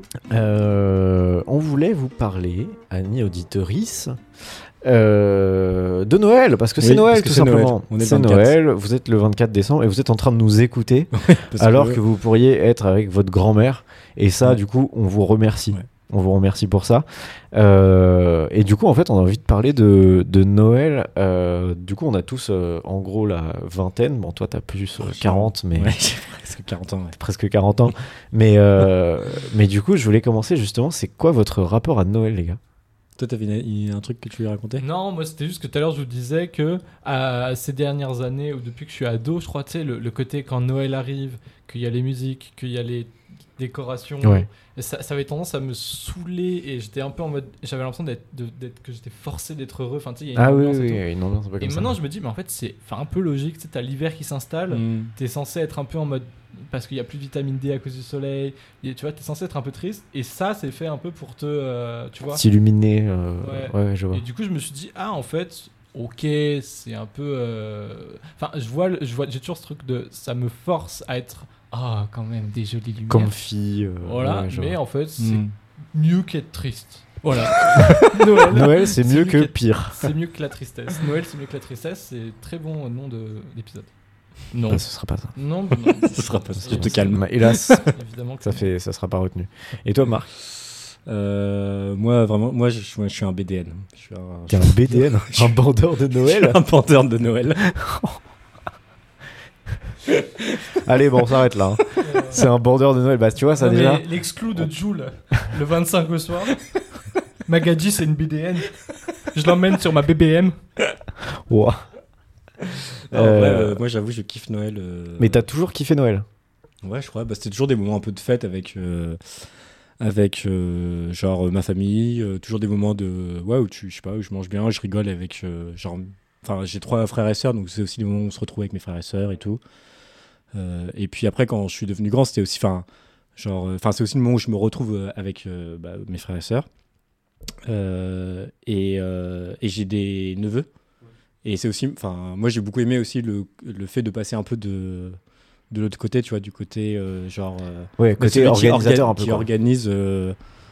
Euh, on voulait vous parler, amis auditeurices, euh, de Noël, parce que c'est Oui, Noël parce que tout c'est Noël. simplement. On est le C'est 24. Noël, vous êtes le 24 décembre et vous êtes en train de nous écouter Parce alors que vous pourriez être avec votre grand-mère. Et ça, Ouais. du coup, on vous remercie. Ouais. On vous remercie pour ça. Euh, et du coup, en fait, on a envie de parler de, de Noël. Euh, du coup, on a tous, euh, en gros, la vingtaine. Bon, toi, t'as plus euh, 40, mais hein. Ouais, j'ai presque 40 ans. ouais. presque 40 ans. Mais, euh, mais du coup, je voulais commencer justement, c'est quoi votre rapport à Noël, les gars Toi, t'avais une- une- un truc que tu lui racontais Non, moi c'était juste que tout à l'heure je vous disais que euh, ces dernières années, ou depuis que je suis ado, je crois, tu sais, le, le côté quand Noël arrive, qu'il y a les musiques, qu'il y a les décorations, Ouais. ça, ça avait tendance à me saouler et j'étais un peu en mode, j'avais l'impression d'être, de- d'être- que j'étais forcé d'être heureux. Enfin, tu sais, il y a une Ah oui, ambiance et oui, tout. oui, non, non, c'est pas Et comme ça. maintenant je me dis, mais en fait c'est enfin, un peu logique, tu sais, t'as l'hiver qui s'installe, Mm. t'es censé être un peu en mode parce qu'il y a plus de vitamine D à cause du soleil et tu vois t'es censé être un peu triste et ça c'est fait un peu pour te euh, tu vois S'illuminer, euh, Ouais. ouais. ouais, je vois. et du coup je me suis dit ah en fait ok c'est un peu euh, enfin je vois le- je vois j'ai toujours ce truc de ça me force à être ah quand même des jolies lumières Comfy. euh, voilà ouais, je mais vois. Hmm. en fait c'est Mm. mieux qu'être triste voilà Noël, Noël, c'est mieux que nickel. pire. c'est mieux que la tristesse Noël c'est mieux que la tristesse c'est très bon nom de l'épisode non Bah, ce sera pas ça. non, non. Ce sera pas ça. Je Tu te sais. calmes. Bah, hélas, évidemment que ça non. fait, ça sera pas retenu. Et toi, Marc Euh, moi, vraiment, moi je, je suis un BDN. Je suis un, T'es un BDN, un bandeur de je suis Noël un panthère de Noël. Allez, bon, on s'arrête là. hein. C'est un bandeur de Noël. Bah, tu vois, ça Non, mais déjà. L'exclou de Jules, le 25 au soir. Magadji, c'est une BDN. Je l'emmène sur ma BBM. Ouah. Non, en vrai, Euh, euh, moi, j'avoue, je kiffe Noël. euh, Mais t'as toujours kiffé Noël Ouais, je crois. Bah, c'était toujours des moments un peu de fête avec, euh, avec euh, genre euh, ma famille. euh, toujours des moments de ouais où tu, je sais pas, où je mange bien, je rigole avec euh, genre. Enfin, j'ai trois frères et sœurs, donc c'est aussi des moments où on se retrouve avec mes frères et sœurs et tout. Euh, et puis après, quand je suis devenu grand, c'était aussi, enfin, genre, euh, enfin, c'est aussi le moment où je me retrouve euh, avec euh, bah, mes frères et sœurs. Euh, et euh, et j'ai des neveux. Et c'est aussi, enfin, moi j'ai beaucoup aimé aussi le, le fait de passer un peu de, de l'autre côté, tu vois, du côté euh, genre. euh, Ouais, bah, côté celui qui organisateur orga- un peu. Qui quoi. organise euh,